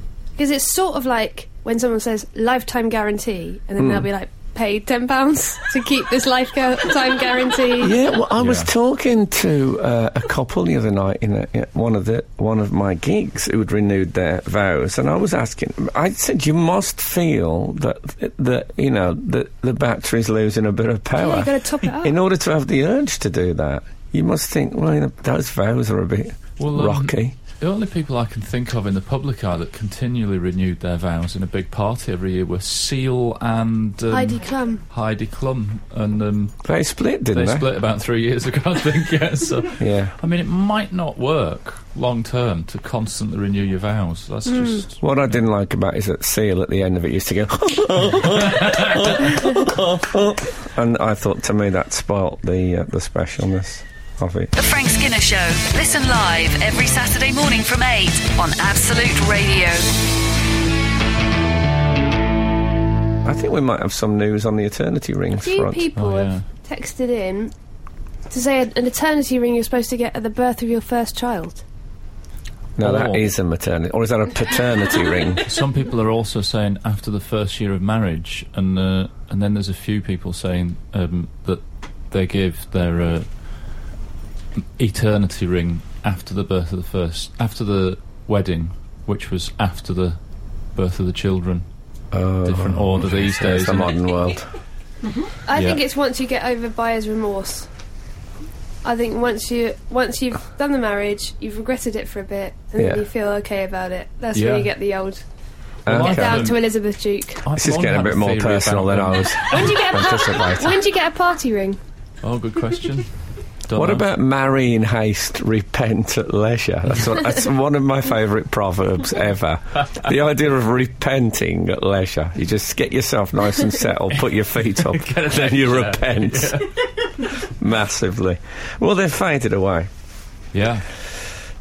Because it's sort of like when someone says lifetime guarantee, and then Hmm. they'll be like, paid ten pounds to keep this lifetime guarantee. yeah. Well, I was Yeah. talking to uh, a couple the other night in, a, in one of the one of my gigs who had renewed their vows, and I was asking. I said, "You must feel that that you know that the battery's losing a bit of Yeah, power." you got to top it up. in order to have the urge to do that, you must think, well, you know, those vows are a bit Well, um, rocky. The only people I can think of in the public eye that continually renewed their vows in a big party every year were Seal and um, Heidi Klum. Heidi Klum, and um, They split, didn't they they? split about three years ago, I think. Yeah, so Yeah. I mean, it might not work long term to constantly renew your vows. That's just What I didn't like about it is that Seal at the end of it used to go, and I thought to me that spoilt the uh, the specialness of it. The Frank Skinner Show. Listen live every Saturday morning from 8 on Absolute Radio. I think we might have some news on the eternity A rings few front. people Oh, have texted in to say an eternity ring you're supposed to get at the birth of your first child. no, that Oh. is a maternity, or is that a paternity ring? some people are also saying after the first year of marriage, and uh, and then there's a few people saying um, that they give their uh, eternity ring after the birth of the first, after the wedding, which was after the birth of the children. Oh. Different order these days. It's the isn't it? modern world. I Yeah. think it's once you get over buyer's remorse. I think once you once you've done the marriage, you've regretted it for a bit, and Yeah. then you feel okay about about it. That's Yeah. when you get the old Well, Okay. get down Um, to Elizabeth Duke. I've This is long getting a had bit more theory about personal than them. I was When do you get a par- anticipating. when do you get a party ring? Oh, good question. Don't What know. about marry in haste, repent at leisure? That's, what, that's one of my favourite proverbs ever. The idea of repenting at leisure. You just get yourself nice and settled, put your feet up, a then you lecture. repent massively. Well, they've faded away. Yeah.